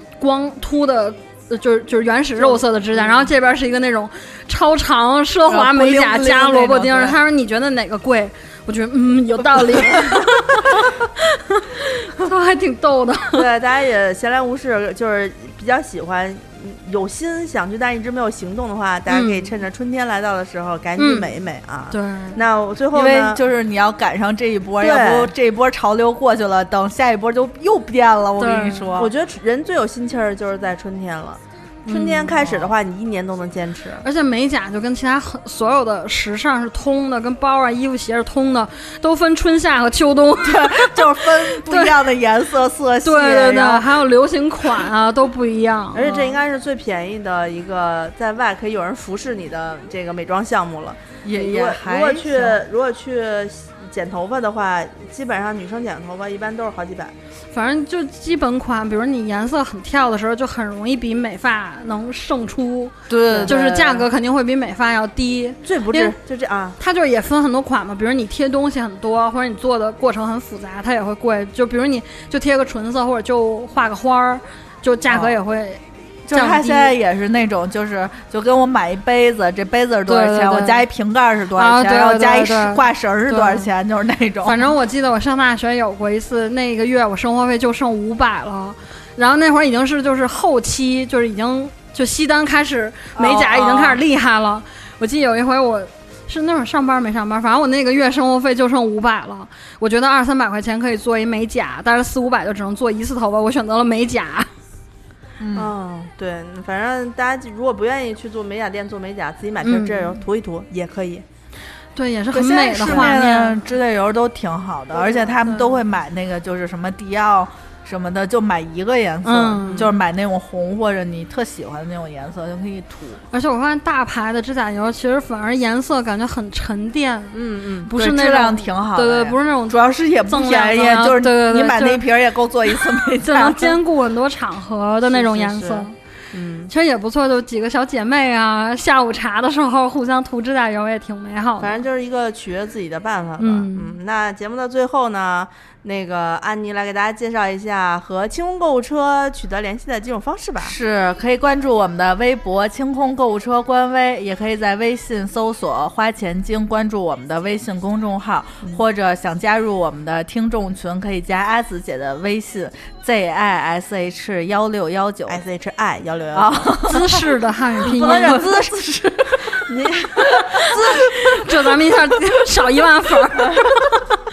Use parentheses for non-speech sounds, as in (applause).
光秃的，呃就是就是原始肉色的指甲，然后这边是一个那种超长奢华呃美甲不灵不灵的那加种萝卜丁儿。对他说你觉得哪个贵？我觉得嗯有道 (laughs) 理， (laughs) 他还挺逗的。 (laughs) 对，大家也闲来无事，就是比较喜欢。有心想去，但一直没有行动的话，大家可以嗯趁着春天来到的时候，赶紧嗯美一美啊！对，那我最后因为呢，就是你要赶上这一波，对要不这一波潮流过去了，等下一波就又变了。我跟你对说，我觉得人最有心气儿就是在春天了。春天开始的话，你一年都能坚持。而且美甲就跟其他很所有的时尚是通的，跟包啊、衣服、鞋是通的，都分春夏和秋冬。 (laughs) 啊就是分不一样的颜 (laughs) 色色系，对对对，然后还有流行款啊都不一样。啊而且这应该是最便宜的一个在外可以有人服侍你的这个美妆项目了。也如也果还如果去行如果去剪头发的话，基本上女生剪头发一般都是好几百。反正就基本款，比如你颜色很跳的时候，就很容易比美发能胜出，对，就是对价格肯定会比美发要低。最不因值为就这啊，它就是也分很多款嘛，比如你贴东西很多，或者你做的过程很复杂，它也会贵。就比如你就贴个唇色，或者就画个花儿，就价格哦也会就是他降低现在也是那种，就是就跟我买一杯子，这杯子是多少对钱？对我对加一瓶盖是多少啊钱？对然后对加一对对挂绳儿是多少钱？就是那种。反正我记得我上大学有过一次，那个月我生活费就剩五百了，然后那会儿已经是就是后期，就是已经就西单开始美哦甲已经开始厉害了。我记得有一回我。是那会儿上班没上班，反正我那个月生活费就剩五百了。我觉得二三百块钱可以做一美甲，但是四五百就只能做一次头发。我选择了美甲，嗯，嗯，对，反正大家如果不愿意去做美甲店做美甲，自己买瓶嗯指甲油涂一涂也可以。对，也是对很现在美的市画面面。指甲油都挺好的，对而且他们对都会买那个就是什么迪奥什么的，就买一个颜色，嗯就是买那种红或者你特喜欢的那种颜色就可以涂。而且我发现大牌的指甲油其实反而颜色感觉很沉淀，嗯嗯，不是对那质量种挺好的对呀，对，不是那种主要是也不锃便亮宜，的就是对对对你买就那是瓶儿也够做一次 (laughs) 美就甲能了。兼顾很多场合的那种颜色，是是是嗯。其实也不错。就几个小姐妹啊，下午茶的时候互相涂指甲油也挺美好的。反正就是一个取悦自己的办法吧。嗯嗯，那节目的最后呢，那个安妮来给大家介绍一下和清空购物车取得联系的几种方式吧。是可以关注我们的微博“清空购物车”官微，也可以在微信搜索“花钱精”，关注我们的微信公众号，嗯或者想加入我们的听众群，可以加阿紫姐的微信 z i s h 哎幺六幺九。 S H I 幺六幺啊，姿势的汉语拼 (laughs) 不能音，忍姿势，你。这咱们一下少一万粉儿， (laughs)